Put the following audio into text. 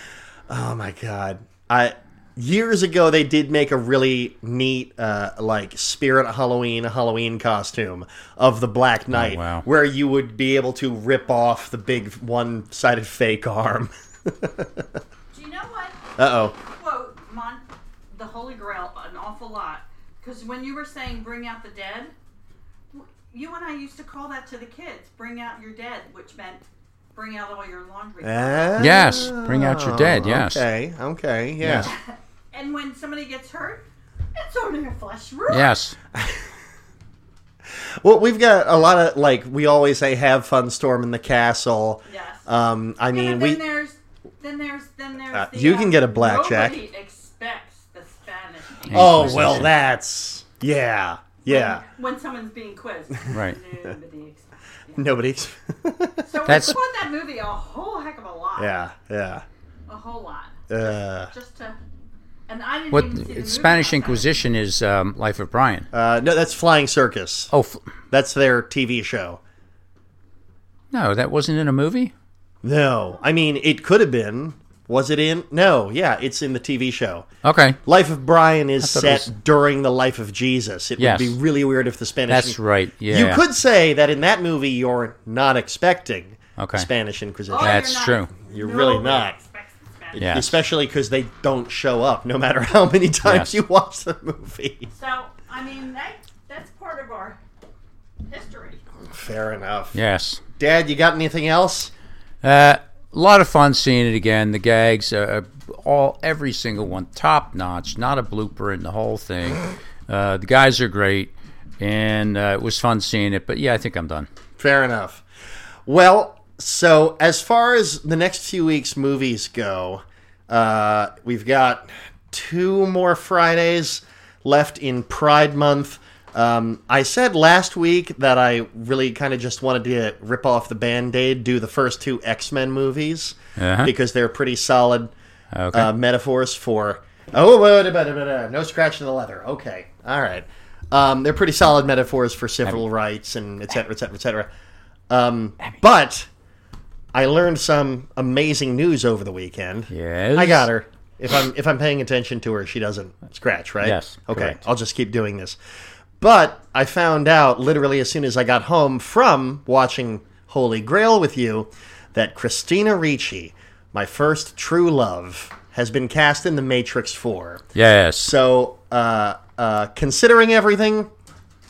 Oh my god. I years ago they did make a really neat uh like spirit Halloween Halloween costume of the Black Knight Oh, wow. where you would be able to rip off the big one-sided fake arm. Do you know what? Uh-oh. Quote Mon- the Holy Grail an awful lot because when you were saying "bring out the dead," w- you and I used to call that to the kids "bring out your dead," which meant bring out all your laundry. Yes, bring out your dead, yes. Ah, Oh, Okay. Okay. Yeah. Yes. And when somebody gets hurt, it's only a flesh wound. Yes, Well, we've got a lot of like we always say, "Have fun storming the castle." Yes. Um, I Yeah, mean, but we then there's then there's then there's Uh, the, you can uh, get a blackjack. Nobody expects the Spanish. Oh Yes, well, yes. that's yeah, yeah. When, when someone's being quizzed. Right. Nobody expects. Nobody's. So That's- we put that movie a whole heck of a lot. yeah, yeah. A whole lot. Uh, Just to. And I didn't what even see the movie Spanish last night. Inquisition is? Um, Life of Brian. uh, no, that's Flying Circus. oh f- That's their TV show. no, that wasn't in a movie. No, I mean it could have been. Was it in? No, yeah, it's in the TV show. Okay, Life of Brian is thought it set was- during the life of Jesus. It Yes. would be really weird if the Spanish. that's right. Yeah, You could say that in that movie you're not expecting Okay. Spanish Inquisition, Oh, you're That's not- true. You're really nobody not. expects the Spanish. Yeah. especially because they don't show up no matter how many times Yes. you watch the movie. So I mean that that's part of our history. Fair enough. Yes. Dad, you got anything else? Uh, a lot of fun seeing it again. The gags, uh, all every single one, top notch. Not a blooper in the whole thing. Uh, the guys are great, and uh, it was fun seeing it. But yeah, I think I'm done. Fair enough. Well, so as far as the next few weeks' movies go, uh, we've got two more Fridays left in Pride Month. Um, I said last week that I really kind of just wanted to rip off the band aid, do the first two X Men movies Uh-huh. Ah, because they're pretty solid Okay. uh, metaphors for. Oh, whoa, da, ba, da, ba, da, no scratch to the leather. Okay. All right. Um, they're pretty solid metaphors for civil rights and et cetera, et cetera, et cetera. Um, but I learned some amazing news over the weekend. Yes. I got her. If I'm if I'm paying attention to her, she doesn't scratch, right? Yes, Okay. correct. I'll just keep doing this. But I found out literally as soon as I got home from watching Holy Grail with you that Christina Ricci, my first true love, has been cast in The Matrix 4. Yes. So, uh, uh, considering everything,